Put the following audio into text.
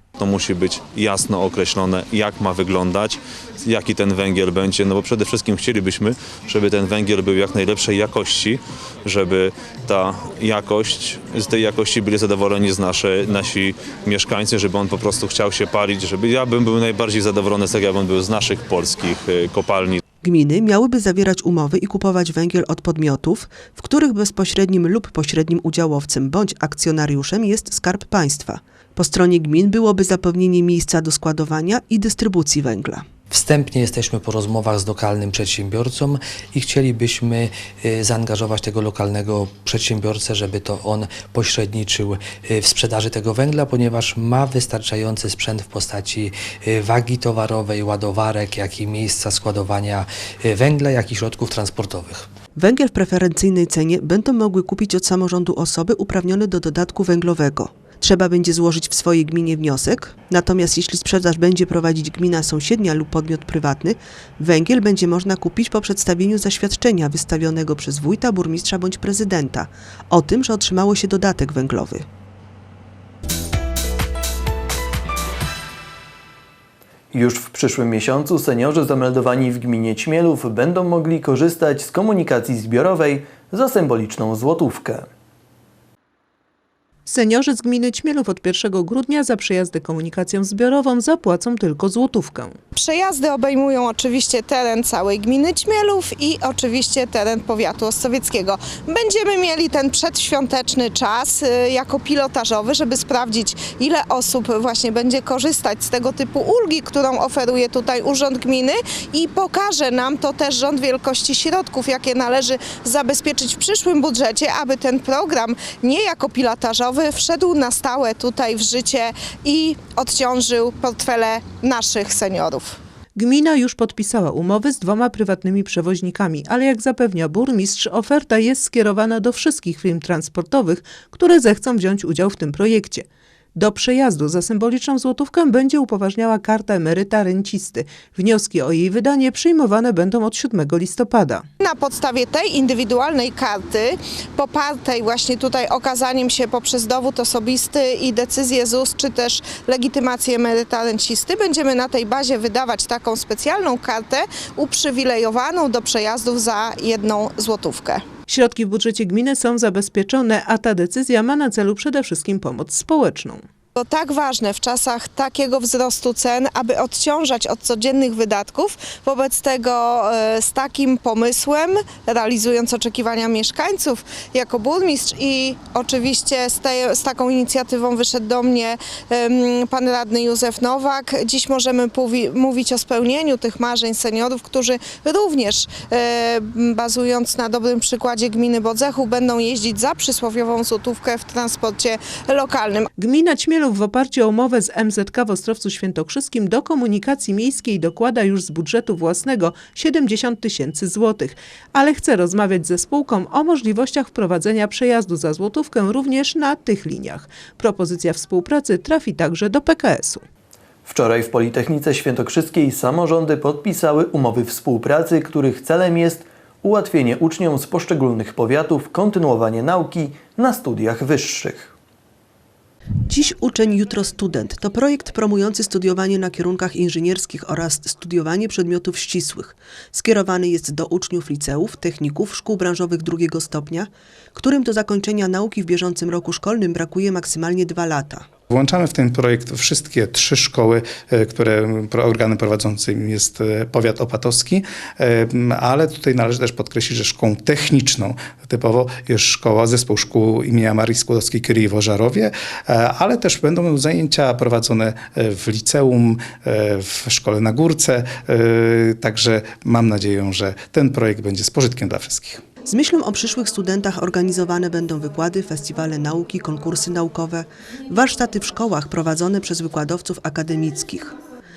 To musi być jasno określone, jak ma wyglądać, jaki ten węgiel będzie, no bo przede wszystkim chcielibyśmy, żeby ten węgiel był jak najlepszej jakości, żeby ta jakość, z tej jakości byli zadowoleni z nasze, nasi mieszkańcy, żeby on po prostu chciał się palić, żeby ja bym był najbardziej zadowolony z tego, jak on był z naszych polskich y, kopalni. Gminy miałyby zawierać umowy i kupować węgiel od podmiotów, w których bezpośrednim lub pośrednim udziałowcem bądź akcjonariuszem jest Skarb Państwa. Po stronie gmin byłoby zapewnienie miejsca do składowania i dystrybucji węgla. Wstępnie jesteśmy po rozmowach z lokalnym przedsiębiorcą i chcielibyśmy y, zaangażować tego lokalnego przedsiębiorcę, żeby to on pośredniczył y, w sprzedaży tego węgla, ponieważ ma wystarczający sprzęt w postaci y, wagi towarowej, ładowarek, jak i miejsca składowania węgla, jak i środków transportowych. Węgiel w preferencyjnej cenie będą mogły kupić od samorządu osoby uprawnione do dodatku węglowego. Trzeba będzie złożyć w swojej gminie wniosek, natomiast jeśli sprzedaż będzie prowadzić gmina sąsiednia lub podmiot prywatny, węgiel będzie można kupić po przedstawieniu zaświadczenia wystawionego przez wójta, burmistrza bądź prezydenta o tym, że otrzymało się dodatek węglowy. Już w przyszłym miesiącu seniorzy zameldowani w gminie Ćmielów będą mogli korzystać z komunikacji zbiorowej za symboliczną złotówkę. Seniorzy z gminy Ćmielów od 1 grudnia za przejazdy komunikacją zbiorową zapłacą tylko złotówkę. Przejazdy obejmują oczywiście teren całej gminy Ćmielów i oczywiście teren powiatu ostrowieckiego. Będziemy mieli ten przedświąteczny czas y, jako pilotażowy, żeby sprawdzić ile osób właśnie będzie korzystać z tego typu ulgi, którą oferuje tutaj Urząd Gminy i pokaże nam to też rząd wielkości środków, jakie należy zabezpieczyć w przyszłym budżecie, aby ten program nie jako pilotażowy wszedł na stałe tutaj w życie i odciążył portfele naszych seniorów. Gmina już podpisała umowy z dwoma prywatnymi przewoźnikami, ale jak zapewnia burmistrz, oferta jest skierowana do wszystkich firm transportowych, które zechcą wziąć udział w tym projekcie. Do przejazdu za symboliczną złotówkę będzie upoważniała karta emeryta rencisty. Wnioski o jej wydanie przyjmowane będą od 7 listopada. Na podstawie tej indywidualnej karty, popartej właśnie tutaj okazaniem się poprzez dowód osobisty i decyzję ZUS, czy też legitymację emeryta rencisty, będziemy na tej bazie wydawać taką specjalną kartę uprzywilejowaną do przejazdów za jedną złotówkę. Środki w budżecie gminy są zabezpieczone, a ta decyzja ma na celu przede wszystkim pomoc społeczną. To tak ważne w czasach takiego wzrostu cen, aby odciążać od codziennych wydatków. Wobec tego e, z takim pomysłem, realizując oczekiwania mieszkańców jako burmistrz i oczywiście z, z taką inicjatywą wyszedł do mnie pan radny Józef Nowak. Dziś możemy mówić o spełnieniu tych marzeń seniorów, którzy również e, bazując na dobrym przykładzie gminy Bodzechu będą jeździć za przysłowiową złotówkę w transporcie lokalnym. Gmina W oparciu o umowę z MZK w Ostrowcu Świętokrzyskim do komunikacji miejskiej dokłada już z budżetu własnego 70 tysięcy złotych, ale chce rozmawiać ze spółką o możliwościach wprowadzenia przejazdu za złotówkę również na tych liniach. Propozycja współpracy trafi także do PKS-u. Wczoraj w Politechnice Świętokrzyskiej samorządy podpisały umowy współpracy, których celem jest ułatwienie uczniom z poszczególnych powiatów kontynuowanie nauki na studiach wyższych. Dziś uczeń, jutro student to projekt promujący studiowanie na kierunkach inżynierskich oraz studiowanie przedmiotów ścisłych. Skierowany jest do uczniów liceów, techników, szkół branżowych drugiego stopnia, którym do zakończenia nauki w bieżącym roku szkolnym brakuje maksymalnie dwa lata. Włączamy w ten projekt wszystkie trzy szkoły, e, które organem prowadzącym jest e, powiat opatowski, e, ale tutaj należy też podkreślić, że szkołą techniczną typowo jest szkoła, zespół szkół imienia Marii Skłodowskiej-Curie w Ożarowie, ale też będą zajęcia prowadzone w liceum, w szkole na Górce, także mam nadzieję, że ten projekt będzie z pożytkiem dla wszystkich. Z myślą o przyszłych studentach organizowane będą wykłady, festiwale nauki, konkursy naukowe, warsztaty w szkołach prowadzone przez wykładowców akademickich.